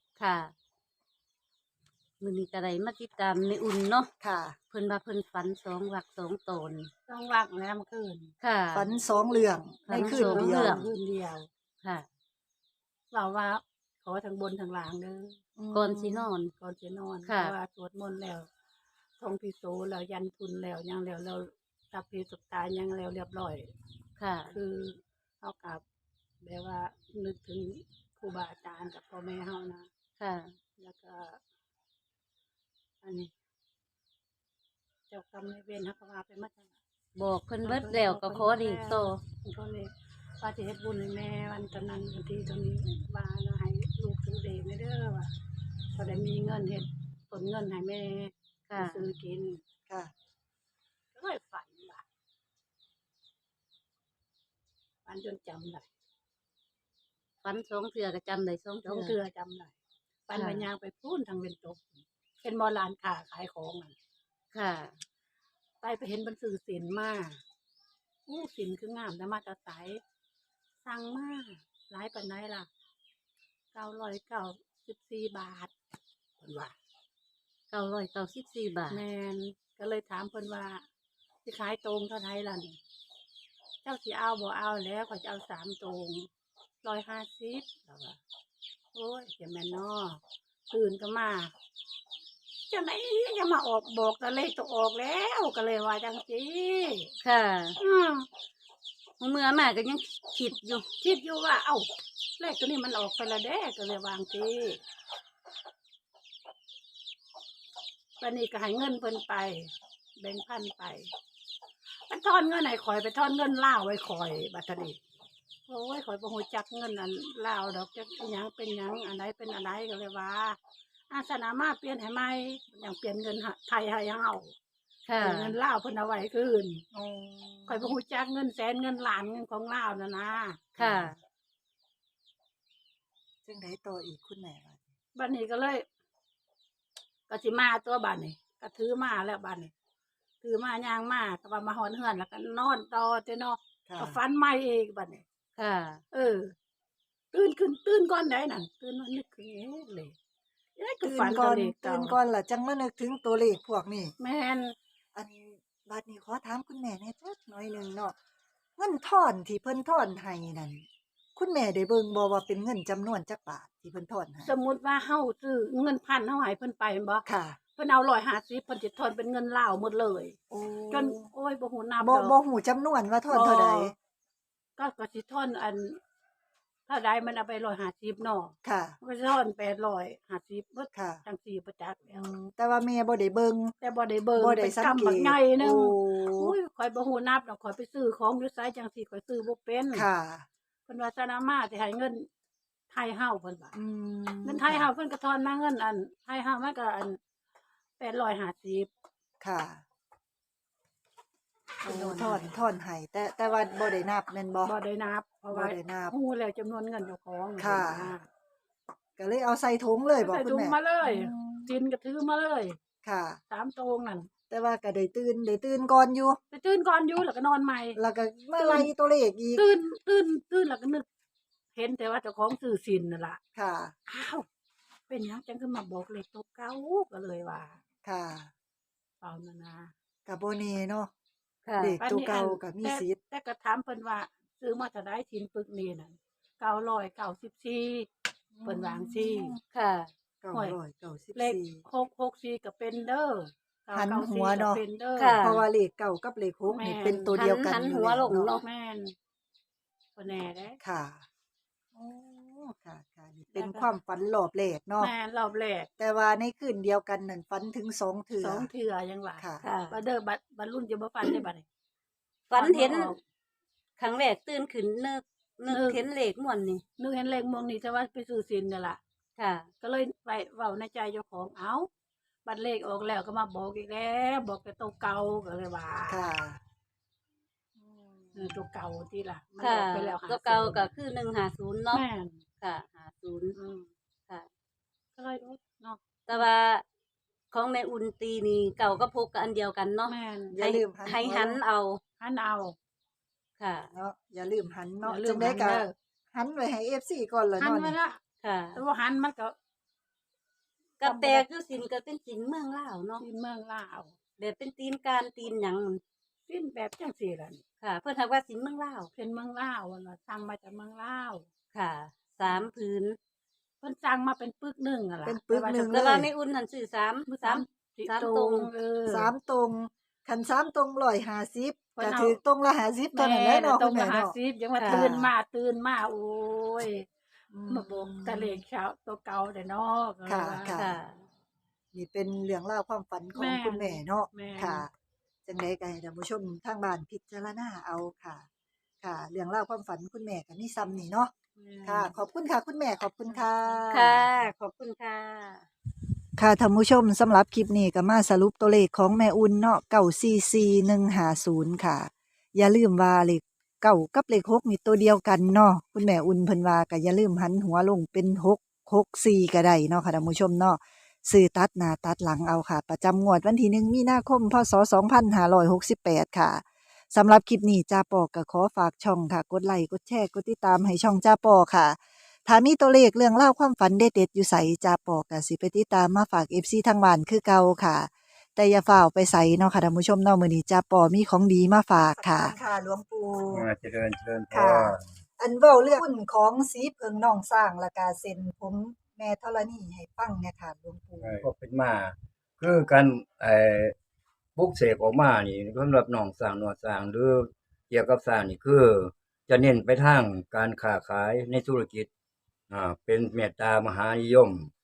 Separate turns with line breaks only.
ค่ะมื้อนี้ก็ได้มาติดตามแม่อุ่นเนาะ
ค่ะ
เพิ่นว่าเพิ่นฝันสองวักสองตน
ต้องวักแล้วเมื่อคืน
ค่ะ
ฝันสองเรื่อง
ฝั
ใน
น
คืน
สอง
เดีย
เรื่
ว
อง
คืนเดียว
ค่ะ
เราว่าขอทางบนทางล่างเด้อ
ก่อนสินอน
ก่อนจะนอน
ค่ะ
เพราะว่าสวดมนต์แล้วท่องพิโสแล้วยันทุนแล้วยังแล้วเราสัพเพสุตตายังแล้วเรียบร้อย
ค่ะ
คือเอากับ แบบว่านึกถึงครูบาอาจารย์กับพ่อแม่เฮานะ
ค่ะ
แล้วก็ อันนี้ เจ้ากรรมนายเวรฮักก็ว่าไปมาจัง
บอกเพิ่นเบิดแล้วก็ขอดีโตอ
มันก็เลยว่าจะเฮ็ดบุญให้แม่วันตอนนั้นวันที่ตรงนี้ว่านะให้ลูกถึงเด็กไม่เด้อว่าพอได้มีเงินเฮ็ดผลเงินให้แม่
ค่ะ
ซื้อกิน
ค่ะ
ก็เลยฝันว่าฝันจนจำได้
ฝันสองเทื่อก็จำได้สอง
สอง
เทื่
เทื่
อ
อจำได้ฝัน
ค่ะ
ไปยางไปพูนทางเป็นตก เป็นหมอลานค้าขายของนั่น
ค่ะ
ไปไปเห็นบันสื่อสินมาอู้สินคืองามแต่มาแตะไสสั่งมาหลายปันไหนล่ะเก้าร้อยเก้าสิบสี่บาทเพิ่นว่า
เก้าร้อยเก้าสิบสี่บาท
แมนก็เลยถามเพิ่นว่าสิขายตรงเท่าไหร่ล่ะนี่เจ้าสิเอาบ่เอาแล้วก็จะเอาสามตรง ร้อยห้าสิบแล้วว่าโอ้ยจะแม่นเนาะตื่นก็มาจะไหนจะมาออกบอกแต่เลขตัวออกแล้วก็เลยว่าจังจี
ค่ะ
อืม
เมื่อมาก็ยังคิดอยู่
คิดอยู่ว่า เอ้าเลขตัวนี้มันออกไปและแด้ก็เลยวางทีวันนี้ก็ให้เงินเพิ่นไป แบ่งพันไปมันทอนเงินไหนคอยไปทอนเงินล่าวไว้คอยบัตรนี้ โอ้ยคอยประหูจักเงินอันล่าวดอกจักอิหยังเป็นหยังอันไหนเป็นอันไหนก็เลยว่าอาสนามาเปลี่ยนให้ไหมอย่างเปลี่ยนเงินไทยให้เฮา
ค่ะ
เงินล่าวเพิ่นเอาไว้คืนคอยประหูจักเงินแสนเงินล้านเงินของล่าวนะนะ
ค่ะ
จังไดต่ออีกคุณแม่ว่า
บันนี้ก็เลยก็สิมาตัวบันนี้ก็ถือมาแล้วบันนี้ถือมายางมาก็ว่ามาหอนเฮือนแล้วก็นอนต่อเจ้าเนาะ
ค่ะ
ก็ฟันใหม่เองบันนี้
ค่ะ
เออ ตื่นขึ้นตื่นก่อนได้นั่นตื่นมานึกถึงเอ๊ะเลยเอ๊ะก็
ตื่
ฝั
น
น
ก่อน
เด็ก
ตื่
เก่าน
ก่อนล่ะจังมานึกถึงตัวเลขพวกนี้
แม่น
อันบัดนี้ขอถามคุณแม่แหน่จักหน่อยหนึงเนาะเงินทอนที่เพิ่นทอนให้นั่นคุณแม่ได้เบิ่งบ่ว่าเป็นเงินจำนวนจักบาทที่เพิ่นทอนให้
สมมุติว่าเฮาซื้อเงินพันเฮาให้เพิ่นไปแม่นบ่
ค่ะ
เพิ่นเอา150เพิ่นสิทอนเป็นเงินลาวหมดเลย
โอ้
จนโอ้ยบ่ฮู้นับ
บ่
ดอก
บ่ฮู้จำนวนว่าทอนเท่าใด
ก็ก็สิทอนอัน ถ้าได้มันเอาไป150เนาะ
ค่ะ
มันก็สิทอน850เบิด
ค่ะ
จังสี่ประจักษ์แล้
อื
ว
มแต่ว่าแม่บ่ได้เบิ่ง
แต่บ่ได้เบิ่ง
บ่ได้
เป็น
สัง
กำ
เก
บั
ต
กใหญ่หนึง
โอ้
อุ้ยข่อยบ่ฮู้นับดอกข่อยไปซื้อของอยู่ไสจังสี่ข่อยซื้อบ่เป็น
ค่ะ
เพิ่นว่าสนามาสิให้เงินไทยเฮาเพิ่นว่า
อืม
เงินไทยเฮาเพิ่นก็ทอนมาเงินอันไทยเฮามันก็อัน850
ค่ะ โอ้
จำนวน
ทอนทอนให้แต่แต่ว่าบ่ได้นับแม่นบ่
บ่ได้นับ เพราะว่า
บ่ได้นับ
ฮู้แล้วจำนวนเงินเจ้าของ
ค่ะ ก็เลยเอาใส่ถุงเลยบอก
ใส่
คุณ
ถุง
แม่
มาเลย
อืม
จินก็ถือมาเลย
ค่ะ
สามตรงนั่น
แต่ว่าก็ได้ตื่นได้ตื่นก่อนอยู่
ไปตื่นก่อนอยู่แล้วก็นอนใหม่
แล้วก็มาไล่ตัวเลขอีก
ตื่นตื่นตื่นแล้วก็นึกเห็นแต่ว่าเจ้าของซื้อสินนั่นล่ะ
ค่ะ
อ้าวเป็นหยังจังขึ้นมาบอกเลขตัวเก้าก็เลยว่า
ค่ะ
เปล่านะนะ
กับโบเน่เนาะ
ค่ะ
เด็ก
อัน
ตัว
นี้
เก่า
อัน
กับมี
แต่
สิทธิ์
แต่ก็ถามเพิ่นว่า ซื้อมาจะได้ทินปึกนี่นั่นเก้าร้อยเก้าสิบสี่เพิ่นวางซี่
ค่ะ
เก้า
โอ้ย
ร้อยเก้าสิบ
เลข
สี่
หกหกสี่ก็เป็นเด้อเก้า
หัน
เก้า
หั
สี่
ว
ก็
เนาะ
เป็นเด้อ
ค่ะ
เพราะว่าเลขเก่ากับเลขหกนี่
แม่น
เป็นตัวเดียวกัน
หัน
อยู่
หัวลง
แล้
เนาะ
แม่นคนแน่เด้
ค่ะโอ้ค่ะค่ะนี่ เป็นความฝันหลอบแหลกเนาะ
แม่นรอบแรก
แต่ว่าในคืนเดียวกันนั่นฝันถึงสองเถื่อ
สองเทื่อยังว่า
ค่ะ
ค่ะ
บัดเด้อบัดบัดรุ่นจะบ่ฟันได้บัดนี้
ฝันเห็น
ออก
ครั้งแรกตื่นขึ้นนึกนึก
นึก
เห็นเลขม่วนนี่
นึกเห็นเลขมวงนี่แต่ว่าไปซื้อสินนี่ล่ะ
ค่ะ
ก็เลยไปเว้าในใจเจ้าของเอ้า บัตรเลขออกแล้วก็มาบอกอีกแล้ว บอกแต่ตัวเก่าก็เลยว่า
ค่ะ
เออตัวเก่าที่ล่ะมัน
ค่ะ
ออกไปแล้ว
ตัวเก่าก็คือหนึ่งหาศูนย์เนาะ
แม่น
ค่ะหา ศูนย์
อืม
ค่ะ
ก็เลยรู้เนาะ
แต่ว่าของแม่อุ่นตีนี่เก่าก็พกกับอันเดียวกันเนาะ
แม่น
อย่าลืมหัน
ให้
หัว
หันเอา
หันเอา
ค่ะ
เนาะอย่าลืมหันเนาะ
อย่าลื
จั
ม
งได้
หัน
ก็
เด้อ
หันไว้ให้ FC ก่อนละ
หัน
เนาะ
ไว้
นี่
ละ
ค่ะ
แต่ว่าหันมันก็
กระแตคือสินก็เป็นสินเมืองลาวเนาะ
ที่เมืองลาว
แบบเป็นตีนการตีนหยัง
สิ้นแบบจังสี่ล่ะนี่
ค่ะ เพิ่นทักว่าสินเมืองลาว
เป็นเมืองลาวอะนะสั่งมาจากเมืองลาว
ค่ะ สามพื้น
เพิ่นสั่งมาเป็นปึกหนึงอะล่ะ
เป็นปึกหนึ่ง
แต่ว่าในอุ่นนั่นซื้อสาม
มือ
สา
สามม
สาม
ต
ต
ร
รงง
เออ
สามตรงคันสามตรง150
เพิ่
ก็
นเอา
ถือตรงละ50เท่านั้นแหละเนาะ
ตร
คุ
ง
ณแม่
มาหา
เนาะ
ซิบยังว่า
ค่ะ
ตื่นมาตื่นมาโอ้ย
อื
มาบอกตะเลงเช้าตัวเก่าแต่นอก
ค่ะค่ะ
ค่ะ
นี่เป็นเรื่องราวความฝันของ
แม่
คุณแม่เนาะ
แม่
ค่ะ จังไดก็ให้ท่านผู้ชมทางบ้านพิจารณาเอาค่ะ ค่ะ เรื่องราวความฝันคุณแม่ก็มีซ้ำนี่เนาะ ค่ะ ขอบคุณค่ะ คุณแม่ขอบคุณค่ะ
ค่ะ ขอบคุณค่ะ
ค่ะท่านผู้ชมสำหรับคลิปนี้ก็มาสรุปตัวเลขของแม่อุ่นเนาะ944150ค่ะ อย่าลืมว่าเลขเก้ากับเลขหกนี่ตัวเดียวกันเนาะคุณแม่อุ่นเพิ่นว่าก็อย่าลืมหันหัวลงเป็น6 6 4ก็ได้เนาะค่ะท่านผู้ชมเนาะซื้อตัดหน้าตัดหลังเอาค่ะ ประจำงวดวันที่1มีนาคมพศ2568 ค่ะ สำหรับคลิปนี้จ้าปอก็ขอฝากช่องค่ะ กดไลค์กดแชร์กดติดตามให้ช่องจ้าปอค่ะถ้ามีตัวเลขเรื่องเล่าวความฝันเด็ดๆอยู่ใสจะปอกกสิไปติดตามมาฝาก FC ทางบ้านคือเก่าค่ะแต่อย่าฝ่าเอาไปใส่เนาะค่ะท่านผู้ชมเนาะมื้อนี้จะปอมีของดีมาฝากค่ะ ค่ะหลวงปู่
อ่าเจริญเจริญพ
ค่ะ
ร
อันเว้าเรื่องหุ้นของสีเพิงน้องสร้างและกาเซ็นผมแม่ธรณีให้ฟังเนี่ยค่ะหลวงปู่
ก็เป็นมา คือการไอ้ ปลุกเสกออกมานี่สำหรับน้องสร้างหนวดสร้างหรือเกี่ยวกับสร้างนี่คือ จะเน้นไปทางการค้าขายในธุรกิจอ่าเป็นเมตตามหานิยม